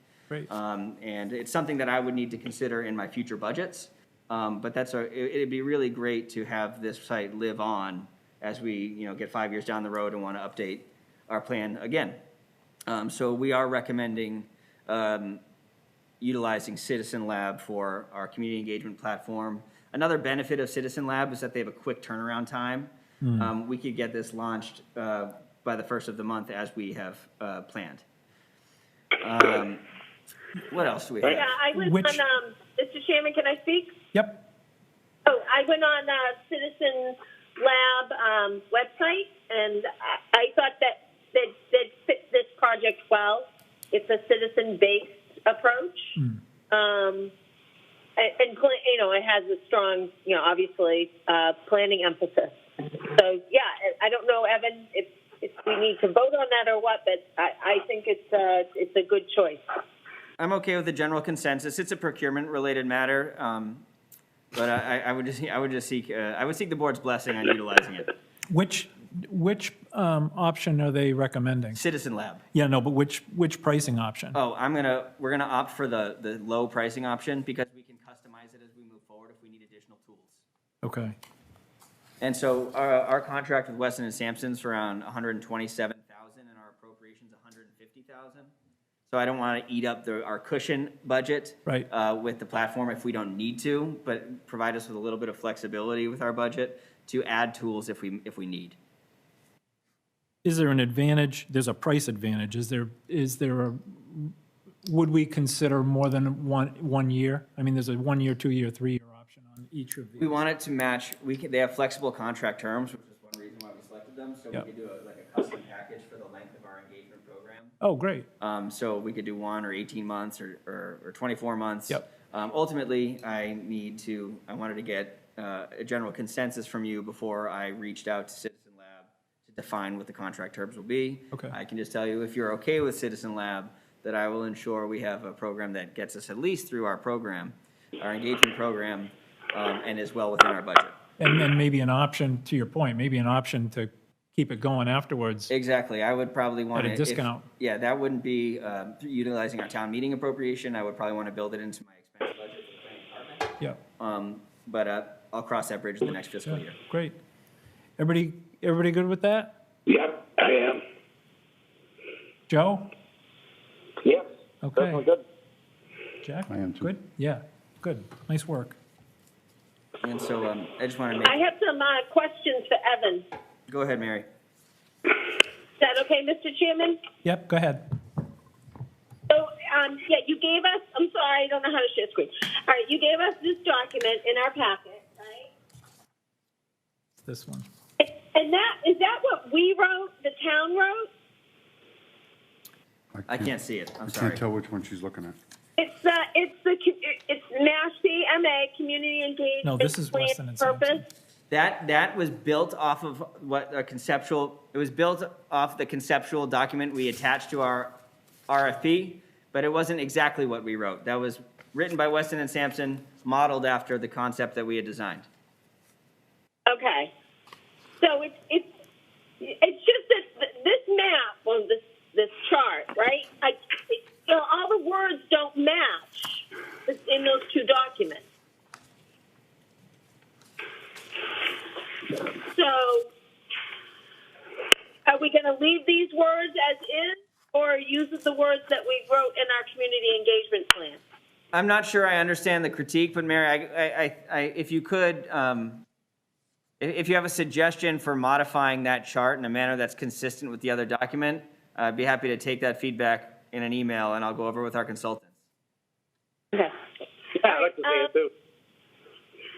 Great. Um, and it's something that I would need to consider in my future budgets. Um, but that's a, it, it'd be really great to have this site live on as we, you know, get five years down the road and want to update our plan again. Um, so we are recommending, um, utilizing Citizen Lab for our community engagement platform. Another benefit of Citizen Lab is that they have a quick turnaround time. Um, we could get this launched, uh, by the first of the month as we have, uh, planned. Um, what else do we have? Yeah, I went Which- on, um, Mr. Chairman, can I speak? Yep. Oh, I went on uh, Citizen Lab um, website, and I, I thought that that that fit this project well. It's a citizen-based approach, um, and, and pla- you know it has a strong, you know, obviously uh, planning emphasis. So yeah, I I don't know, Evan, if, if we need to vote on that or what, but I, I think it's uh, it's a good choice. I'm okay with the general consensus. It's a procurement-related matter, um, but I, I- I would just, I would just seek, uh, I would seek the board's blessing on utilizing it. Which, which um, option are they recommending? Citizen Lab. Yeah, no, but which, which pricing option? Oh, I'm gonna, we're gonna opt for the, the low pricing option because we can customize it as we move forward if we need additional tools. Okay. And so our, our contract with Weston and Sampson's around hundred and twenty-seven thousand and our appropriation's hundred and fifty thousand. So I don't wanna eat up the, our cushion budget. Right. Uh, with the platform if we don't need to, but provide us with a little bit of flexibility with our budget to add tools if we, if we need. Is there an advantage, there's a price advantage, is there, is there a, would we consider more than one, one year? I mean, there's a one-year, two-year, three-year option on each of We these. want it to match, we can, they have flexible contract terms, which is one reason why we selected them, so we Yep. could do a- like a custom package for the length of our engagement program. Oh, great, Um, so we could do one or eighteen months or, or, or twenty-four months. Yep. Um, ultimately, I need to, I wanted to get, uh, a general consensus from you before I reached out to Citizen Lab to define what the contract terms will be. Okay. I can just tell you, if you're okay with Citizen Lab, that I will ensure we have a program that gets us at least through our program, our engagement program, um, and is well within our budget. and then maybe an option, to your point, maybe an option to keep it going afterwards. Exactly, I would probably want to. a discount. Yeah, that wouldn't be um, utilizing our town meeting appropriation, I would probably want to build it into my expense budget for the planning department. Yeah, Um, But uh, I'll cross that bridge in the next fiscal year. great. Everybody, everybody good with that? Yep, I am. Joe? Yep. Okay. Definitely good. Jack? I am too. Good, yeah, good, nice work. And so um, I just want to I make, have some uh, questions for Evan. Is go ahead, Mary. that okay, Mr. Chairman? Yep, go ahead. So, um, yeah, you gave us, I'm sorry, I don't know how to share screen. All right, you gave us this document in our packet, right? It's This one. And that, is that what we wrote, the town wrote? I can't see it, I'm I sorry. can't tell which one she's looking at. It's, uh, it's the, co- it's Mashpee MA Community Engagement. No, this is Plan Weston and Purpose. Sampson. That, that was built off of what a conceptual, it was built off the conceptual document we attached to our RFP, but it wasn't exactly what we wrote. That was written by Weston and Sampson, modeled after the concept that we had designed. Okay. So it's, it's, it's just that th- this map on this, this chart, right? I, it, you know, all the words don't match in those two documents. So are we going to leave these words as is or use the words that we wrote in our community engagement plan? I'm not sure I understand the critique, but Mary, I, I, I- I, if you could, um, i- if you have a suggestion for modifying that chart in a manner that's consistent with the other document, I'd be happy to take that feedback in an email and I'll go over with our consultants. Okay. Yeah, I like to see it too.